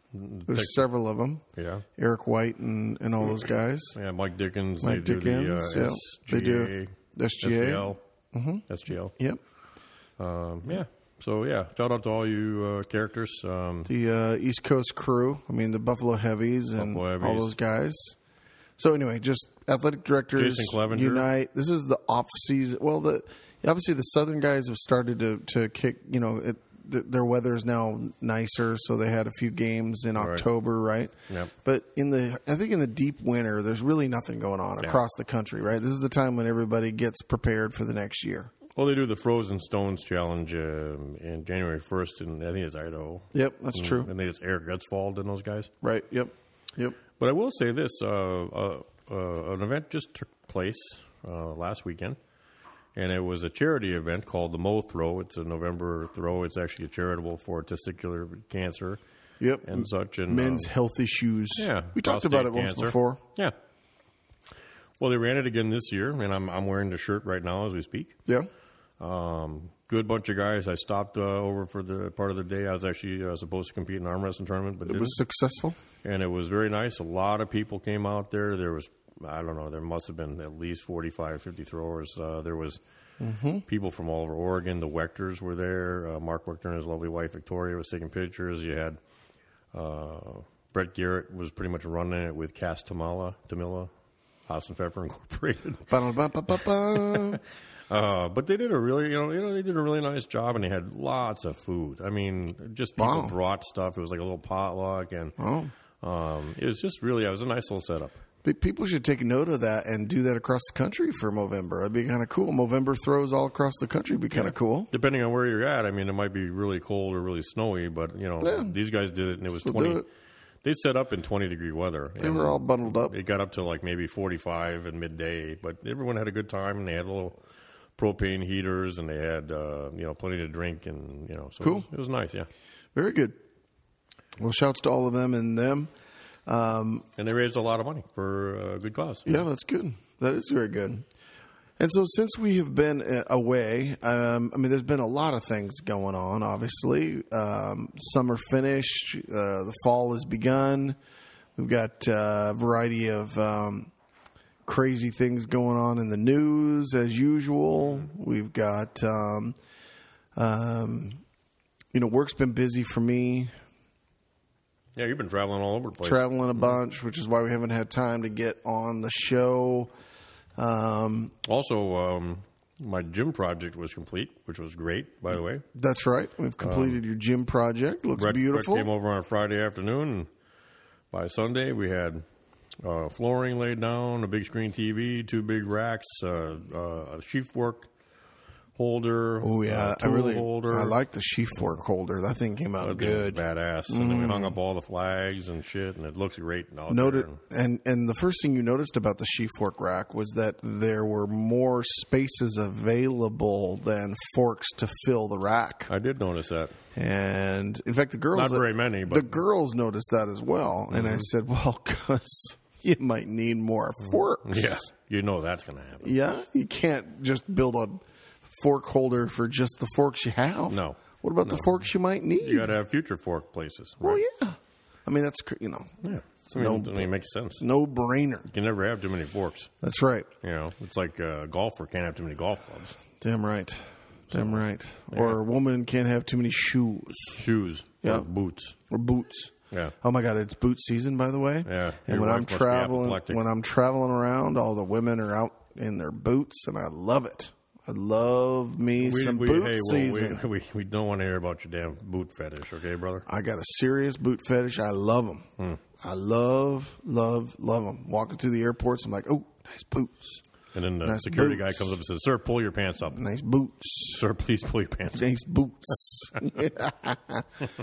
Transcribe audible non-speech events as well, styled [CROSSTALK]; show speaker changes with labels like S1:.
S1: there's
S2: Tex-
S1: several of them.
S2: Mm-hmm. Yeah.
S1: Eric White and, and all those guys.
S2: Yeah, Mike Dickens.
S1: Mike
S2: they
S1: Dickens,
S2: Do the, uh,
S1: yeah. They do Mm-hmm.
S2: SGA,
S1: SGA.
S2: SGL. SGL.
S1: Yep.
S2: Um, yeah. So yeah, shout out to all you uh, characters. Um,
S1: The uh, East Coast crew. I mean, the Buffalo Heavies and
S2: Buffalo Heavies.
S1: all those guys. So anyway, just athletic directors
S2: Jason Clevenger.
S1: unite. This is the off season. Well, the obviously the Southern guys have started to to kick. You know, it, th- their weather is now nicer, so they had a few games in October, right?
S2: Yep.
S1: But in the I think in the deep winter, there's really nothing going on across the country, right? This is the time when everybody gets prepared for the next year.
S2: well, they do the Frozen Stones challenge um, in January first, and I think it's Idaho.
S1: Yep, that's
S2: And-
S1: true.
S2: Mm-hmm. And they it's Eric Gutswald and those guys.
S1: Right. Yep. Yep.
S2: But I will say this: uh, uh, uh, an event just took place uh, last weekend, and it was a charity event called the Mo Throw. It's a November throw. It's actually charitable for testicular cancer
S1: Yep.
S2: and such. And
S1: Men's
S2: um,
S1: health issues.
S2: Yeah,
S1: We talked
S2: prostate
S1: about it once
S2: cancer.
S1: before.
S2: Yeah. Well, they ran it again this year, and I'm I'm wearing the shirt right now as we speak.
S1: Yeah.
S2: Um, good bunch of guys. I stopped uh, over for the part of the day. I was actually uh, supposed to compete in an arm wrestling tournament, but
S1: It
S2: didn't.
S1: was successful.
S2: and it was very nice. A lot of people came out there. There was I don't know. There must have been at least 45, 50 throwers. Uh, there was people from all over Oregon. The Wechters were there. Uh, Mark Wechter and his lovely wife Victoria was taking pictures. You had uh, Brett Garrett was pretty much running it with Cass Tamala, Tamila, Austin Pfeffer Incorporated. [LAUGHS]
S1: Ba-da-ba-ba-ba-ba.
S2: Uh, but they did a really, you know, you know, they did a really nice job, and they had lots of food. I mean, just people
S1: Wow.
S2: brought stuff. It was like a little potluck, and
S1: Oh.
S2: um, it was just really, it was a nice little setup.
S1: Pe- People should take note of that and do that across the country for Movember. That'd be kind of cool. Movember throws all across the country. Would be kind of cool.
S2: Depending on where you're at, I mean, it might be really cold or really snowy, but you know,
S1: Yeah.
S2: these guys did it, and it was
S1: Still do
S2: twenty.
S1: it.
S2: They set up in 20 degree weather.
S1: They were all bundled up.
S2: It got up to like maybe 45 and midday, but everyone had a good time, and they had little propane heaters, and they had uh, you know plenty to drink, and you know, so
S1: Cool.
S2: it, was, it was nice, yeah.
S1: Very good. Well, shouts to all of them and them.
S2: And they raised a lot of money for a good cause.
S1: Yeah, that's good. That is very good. And so, since we have been uh, away, um, I mean, there's been a lot of things going on. Obviously, um, summer finished, uh, the fall has begun. We've got uh, a variety of um, crazy things going on in the news as usual. We've got, um, um, you know, work's been busy for me
S2: Yeah, you've been traveling all over the place.
S1: traveling a bunch, which is why we haven't had time to get on the show. Um,
S2: also, um, my gym project was complete, which was great, by the way.
S1: that's right. We've completed your gym project. Looks
S2: Um, Brett,
S1: beautiful.
S2: Brett came over on Friday afternoon, and by Sunday we had uh, flooring laid down, a big screen TV, two big racks, uh, uh, a sheaf work holder.
S1: oh yeah,
S2: a
S1: I
S2: Uh, tool
S1: really
S2: holder.
S1: I like the sheaf fork holder. That thing came out
S2: That thing was
S1: good. Mm.
S2: badass. And then we hung up all the flags and shit, and it looks great. and all
S1: Noted,
S2: there.
S1: and and the first thing you noticed about the sheaf fork rack was that there were more spaces available than forks to fill the rack.
S2: I did notice that. [LAUGHS]
S1: And in fact, the girls
S2: Not very many, but- Mm-hmm.
S1: the girls noticed that as well. And I said, "Well, [LAUGHS] cuz you might need more forks."
S2: Mm. Yeah, you know that's going to happen.
S1: Yeah, you can't just build a fork holder for just the forks you have.
S2: No.
S1: What about the forks you might need?
S2: You got to have future fork places.
S1: well,
S2: right?
S1: yeah. I mean, that's cr- you know,
S2: Yeah. I mean, it- I mean, it makes sense. You
S1: no brainer.
S2: can never have too many forks.
S1: That's right.
S2: You know, it's like a golfer can't have too many golf clubs.
S1: Damn right. Damn right. Or a woman can't have too many shoes
S2: Shoes,
S1: Yeah.
S2: or boots.
S1: or boots.
S2: Yeah.
S1: Oh my God! It's boot season, by the way.
S2: Yeah.
S1: And
S2: Your
S1: when
S2: wife
S1: I'm
S2: must be
S1: traveling,
S2: apoplectic.
S1: when I'm traveling around, all the women are out in their boots, and I love it. I love me some
S2: we,
S1: boot
S2: hey, well,
S1: season.
S2: we, we, we don't want to hear about your damn boot fetish, okay, brother?
S1: I got a serious boot fetish. I love them.
S2: Hmm.
S1: I love, love, love them. Walking through the airports, I'm like, oh, nice boots,
S2: And then the
S1: Nice
S2: security guy
S1: boots.
S2: comes up and says, Sir, pull your pants up.
S1: nice boots,
S2: Sir, please pull your pants up.
S1: nice boots.